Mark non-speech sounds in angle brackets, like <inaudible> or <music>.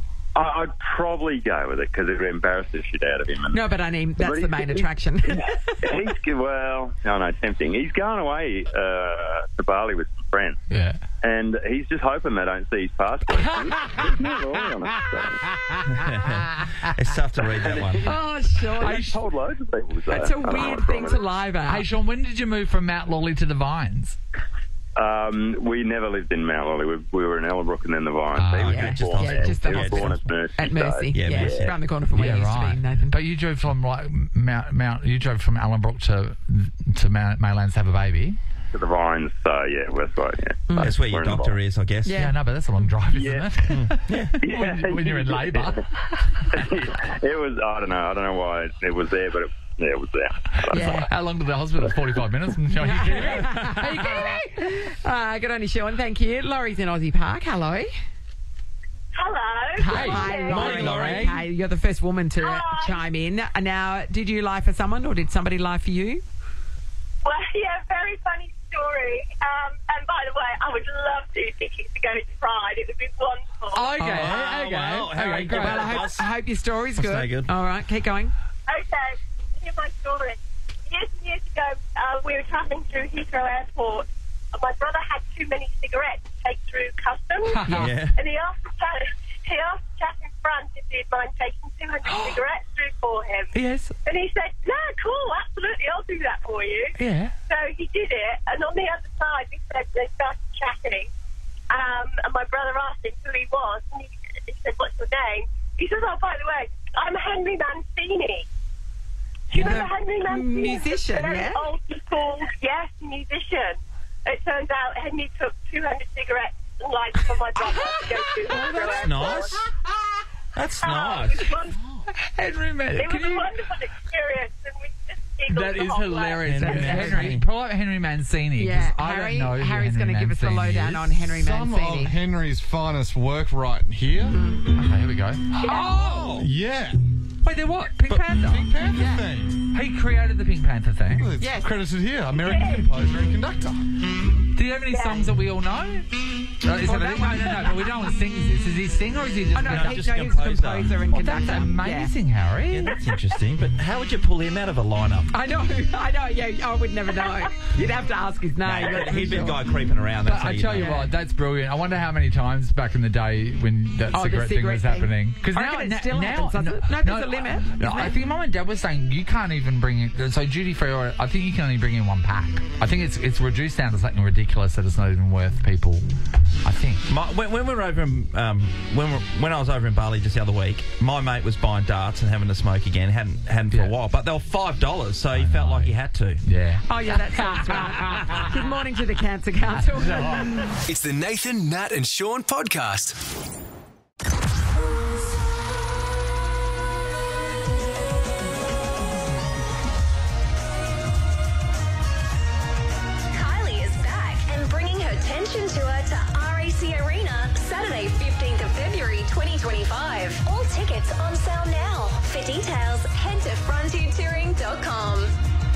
I I'd probably go with it because it would embarrass the shit out of him. And No, but I mean that's But the he- main he- attraction. <laughs> he's well, no, no, tempting. He's going away uh, to Bali with some friends, Yeah. And he's just hoping they don't see his passport. <laughs> He's not really on it, so. it's tough to read that one. <laughs> oh, sure. I've told loads of people to say That's it. a I don't know weird what's wrong thing to it. lie about. Hey, Sean, when did you move from Mount Lawley to the Vines? Um, we never lived in Mount Lawley. We, we were in Ellenbrook and then the Vines. Ah, he was yeah, just just born yeah, just the he was hospital. born at Mercy. At so- Mercy, Yeah, yeah, Mercy. around the corner from where you used to be, Nathan. But you drove from like Mount, Mount you drove from Ellenbrook to to Mount Maylands to have a baby. To the Vines. So yeah, West Side. Yeah, That's where your We're in the doctor is, I guess. Yeah, no, but that's a long drive, isn't Yeah. it? <laughs> Yeah, <laughs> when, when you're in labour. <laughs> it was. I don't know. I don't know why it, it was there, but it, yeah, it was there. Yeah. How long to the hospital? 45 minutes. And are you kidding me? Are you kidding me? Uh, good on you, Sean. Thank you. Laurie's in Osborne Park. Hello. Hello. Hi, Morning, Laurie. Hey, you're the first woman to chime in. Now, did you lie for someone or did somebody lie for you? Well, yeah, very funny story. Um, and by the way, I would love to tickets to go to Pride. It would be wonderful. Okay, Oh, okay. well, okay, Harry, great. Well, I hope, I hope your story's good. stay good. All right, keep going. Okay, here's my story. Years and years ago, uh, we were travelling through Heathrow Airport. And my brother had too many cigarettes to take through customs. <laughs> Yeah. And he asked the he asked the in front if he'd mind taking 200 <gasps> cigarettes through for him. Yes. And he said, no, cool, absolutely, I'll do that for you. Yeah. So he did it, and on the other side, we said they started chatting. Um, and my brother asked him who he was, and he, he said, "What's your name?" He says, "Oh, by the way, I'm Henry Mancini." Do you The remember Henry Mancini? musician, yeah? Old school, yes, musician. It turns out Henry took 200 cigarettes and lights for my brother to go to. <laughs> Oh, that's nice. That's Oh, nice. it was wonderful. Henry, man, It was a wonderful experience, and we just giggled That the is whole way. hilarious. Henry Henry, Mancini. pull up Henry Mancini. 'cause Yeah, I Harry. don't know who Harry's Henry going to give us the Mancini lowdown is. on Henry Some Mancini. of Henry's finest work right here. Mm-hmm. Okay, here we go. Oh! Yeah. Wait, they're what? Pink Panther? Pink Panther thing. He created the Pink Panther thing. Well, It's Yes. credited here. American composer and conductor. Do you have any songs that we all know? Uh, is it- that no, one. no, no, but we don't want to sing this. Is he sing or is he just... Oh, no, No, just no, he's a composer. composer and Oh, conductor. that's Yeah. amazing, Harry. Yeah, that's interesting. But how would you pull him out of a lineup? I know, <laughs> I know, yeah, I would never know. You'd have to ask his name. that's for He'd be the guy creeping around. That's how I you tell know. you what, that's brilliant. I wonder how many times back in the day when that Oh, the cigarette, thing was thing. happening. Because now, reckon it na- still now, happens, doesn't? No, there's a limit, No, I think mum and dad was saying you can't even bring in. So duty free, or I think you can only bring in one pack. I think it's it's reduced down to something ridiculous that it's not even worth people. I think. My, when, when we were over in, um, when we when I was over in Bali just the other week, my mate was buying darts and having a smoke again. hadn't hadn't for a while, but they were five dollars, so he felt like he had to. Yeah. Oh, yeah, that sounds right. Good morning to the Cancer Council. <laughs> It's the Nathan, Nat, and Sean podcast. 2025. All tickets on sale now. For details, head to frontiertouring.com.